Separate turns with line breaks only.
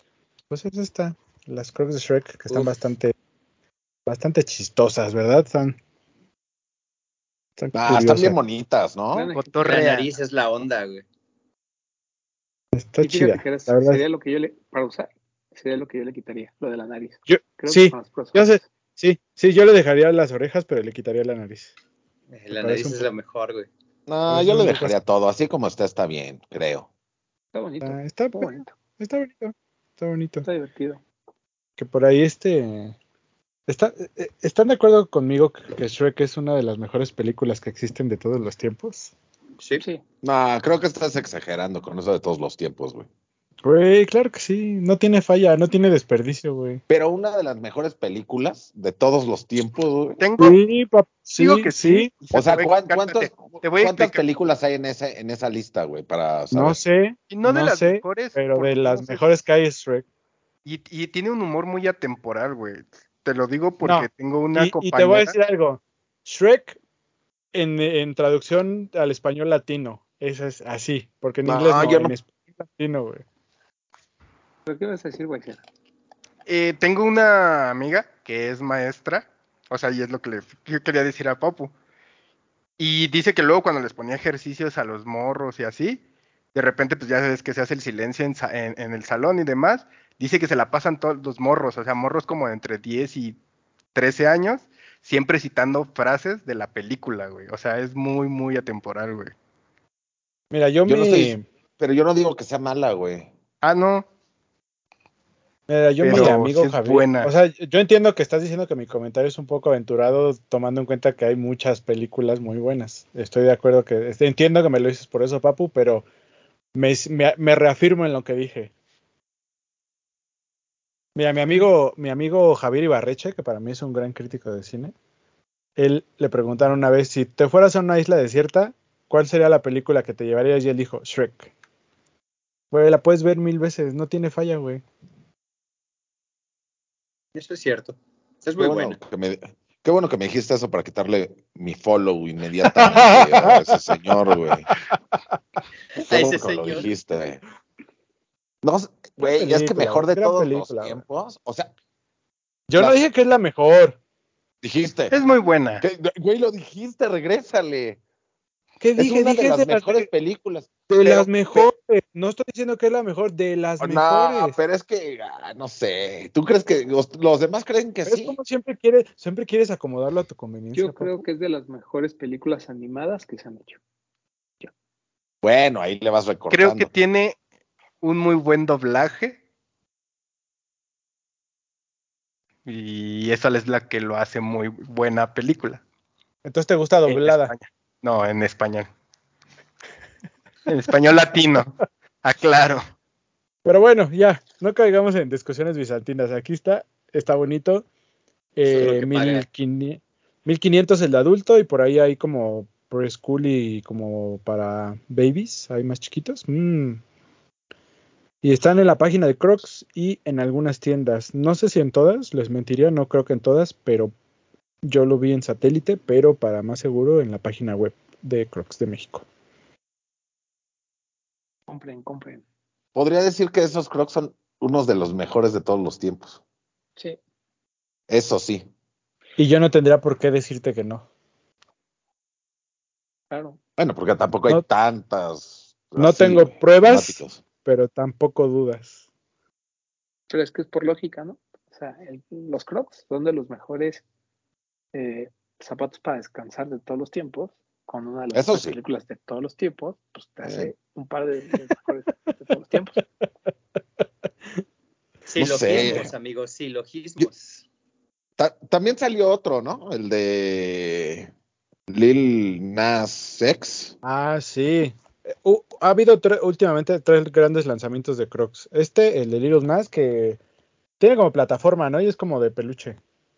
pues es esta, las Crocs de Shrek que están
Uf.
bastante bastante chistosas, ¿verdad? Están están
Ah, están
curiosas.
bien bonitas, ¿no?
Bueno,
La
Cotorrea.
nariz es la onda, güey.
Está
y fíjate
chida.
que era-
la verdad.
sería lo que yo le, para usar, sería lo que yo le quitaría, lo de la nariz.
Yo-
Creo
sí,
que son las pros.
yo sé. Sí, sí, yo le dejaría las orejas, pero le quitaría la nariz.
La
parece
nariz
un
es la mejor, güey.
No,
Pues
yo
no
le
me
dejaría todo. Así como está, está bien, creo.
Está bonito,
Está,
está
Ah, está,
bonito,
está bonito. Está bonito.
está divertido.
Que por ahí este. está- eh, ¿Están de acuerdo conmigo que que Shrek es una de las mejores películas que existen de todos los tiempos?
Sí.
Sí,
No, creo que estás exagerando con eso de todos los tiempos, güey.
Güey, claro que sí. No tiene falla, no tiene desperdicio, güey.
Pero una de las mejores películas de todos los tiempos, güey.
Tengo,
Sí, pap- sí,
digo que sí.
O sea,
Te voy a-
¿cuán-
cálmate.
cuántos-
te voy a
¿cuántas
explicar.
películas hay en, ese, en esa lista, güey? Para saber.
No sé,
Y no de
no
las
sé,
mejores.
pero
porque
de las
no sé-
mejores que hay es Shrek.
Y, y tiene un humor muy atemporal, güey. Te lo digo porque
No,
tengo una
Y, y
compañera.
te voy a decir algo. Shrek, en, en traducción al español latino, eso es así, porque en
No,
inglés no,
yo
en
no-
español latino, güey.
pero ¿qué vas a decir, Weiser?
Eh, tengo una amiga que es maestra, o sea, y es lo que le yo quería decir a Papu. Y dice que luego cuando les ponía ejercicios a los morros y así, de repente pues ya sabes que se hace el silencio en, sa- en- en el salón y demás, dice que se la pasan todos los morros, o sea, morros como de entre 10 y 13 años, siempre citando frases de la película, güey. O sea, es muy, muy atemporal, güey.
Mira, yo,
Yo no
me,
estoy- Pero yo no digo que sea mala, güey.
Ah, no,
mira, yo mi
pero
amigo
sí es
Javier,
buena.
o sea, yo entiendo que estás diciendo que mi comentario es un poco aventurado, tomando en cuenta que hay muchas películas muy buenas. Estoy de acuerdo que este, entiendo que me lo dices por eso, Papu, pero me, me- me reafirmo en lo que dije. Mira, mi amigo, mi amigo Javier Ibarreche, que para mí es un gran crítico de cine, él le preguntaron una vez si te fueras a una isla desierta, ¿cuál sería la película que te llevarías? Y él dijo, Shrek. Güey, la puedes ver mil veces, no tiene falla, güey.
Eso es cierto. Es muy
Qué
buena.
Que me, Qué bueno que me dijiste eso para quitarle mi follow inmediatamente a ese señor, güey. Qué
A
bueno
ese
que lo
señor.
dijiste. No, sé, güey, es que
película,
mejor de
gran
todos
película,
los
güey.
tiempos. O sea,
Yo no
Las-
dije que es la mejor.
dijiste.
Es muy buena.
Que- Güey, lo dijiste, regrésale.
¿Qué
Es
dije?
una
dije
de las
de las,
mejores películas.
de
pero-
las mejores. No estoy diciendo que es la mejor, de las
No,
mejores.
pero es que, ah, no sé. ¿Tú crees que los, los demás creen que
Pero
sí?
Es como siempre quieres, siempre quieres acomodarlo a tu conveniencia.
Yo creo
Paco.
que es de las mejores películas animadas que se han hecho.
Bueno, ahí le vas recortando.
Creo que tiene un muy buen doblaje. Y esa es la que lo hace muy buena película.
Entonces te gusta
En
doblada.
España. No, en español. En español latino. Ah, Aclaro.
Pero bueno, ya, no caigamos en discusiones bizantinas. Aquí está, está bonito.
Solo
Eh,
que
1500 1500 el de adulto y por ahí hay como preschool y como para babies, hay más chiquitos. Mm. Y están en la página de Crocs y en algunas tiendas. No sé si en todas, les mentiría, no creo que en todas, pero yo lo vi en satélite, pero para más seguro en la página web de Crocs de México.
Compren, compren.
Podría decir que esos crocs son unos de los mejores de todos los tiempos.
Sí.
Eso sí.
Y yo no tendría por qué decirte que no.
Claro.
Bueno, porque tampoco hay
No-
tantas.
no
así,
tengo
güey,
pruebas.
fanáticos.
Pero tampoco dudas.
Pero es que es por lógica, ¿no? O sea, el- los crocs son de los mejores eh, zapatos para descansar de todos los tiempos. Con una de las
Eso
mejores
sí.
películas de todos los tiempos, pues te hace
Eh.
un par de, de mejores de todos los tiempos.
Silogismos,
sé.
amigos, silogismos.
Ta- también salió otro, ¿no? El de Lil Nas X.
Ah, sí. Eh, hu- ha habido tre- últimamente tres grandes lanzamientos de Crocs. Este, el de Little Nas, que tiene como plataforma, ¿no? Y es como de peluche.